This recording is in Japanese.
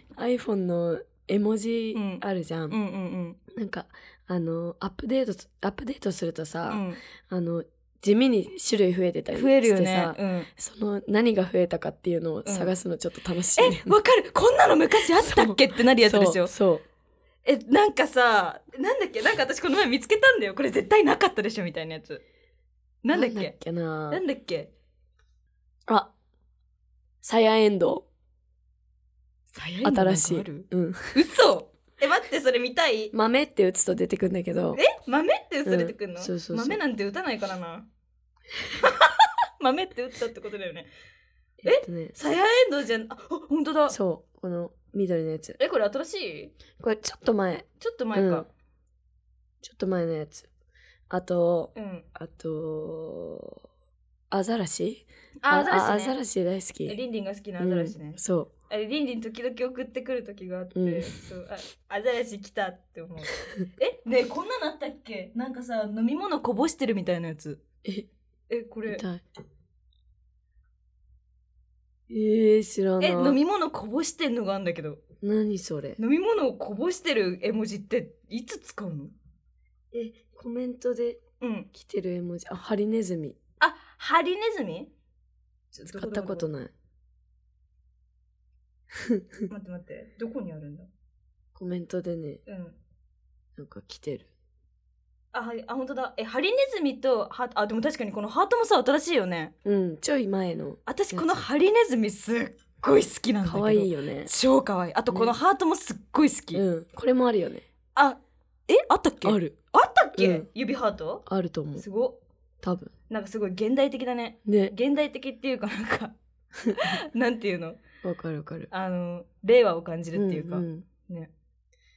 iPhone の絵文字うんあるじゃん、うんうんなんかあのアップデートアップデートするとうさ、ん、あの地味に種類増えてたうりしてん、さ増えるよね、 うん、その何が増えたかっていうのを探すのちょっと楽しいね、えわかるこんなの昔あったっけってなるやつでしょそうえなんかさなんだっけなんか私この前見つけたんだよこれ絶対なかったでしょみたいなやつそうなんだっけななんだっけあサヤエンドウ新しい。うん。嘘え待ってそれ見たい豆って打つと出てくんだけどえ、豆って薄れてくんの、うんそうそうそう豆なんて打たないからな 豆って打ったってことだよねえっとね、サヤエンドウじゃんああ本当だそう、この緑のやつ。えこれ新しいこれちょっと前、ちょっと前かちょっと前のやつ。あと、うん、あと、アザラシあアザあラアシザねラシ大好えき。リンリンが好きなアザラシねうん、そあれリンリン時々送ってくる時があって、うんそうあアザラシ来たって 思うえねえこんなのあったっけなんかさ飲み物こぼしてるみたいなやつええこう。れ痛い。えー、知らなえい。飲み物こぼしてんのがあんだけど何それ飲み物をこぼしてる絵文字っていつ使うのえ、コメントでうん来てる絵文字。あ、ハリネズミ。あハリネズミ使ったこといない。待って待ってどこにあるんだコメントでね、うんなんか来てる。あはいあ本当だえハリネズミとハートあでも確かにこのハートもさ新しいよねうん、ちょい前の。私このハリネズミすっごい好きなんだけど可愛いよね。超可愛いあとこのねハートもすっごい好き、うん、これもあるよね。あえあったっけある。あったっけ、うん指ハートあると思う。すごっ多分。なんかすごい現代的だねね。現代的っていうかな んかなんていうのわかるわかる。あの令和を感じるっていうか、んんね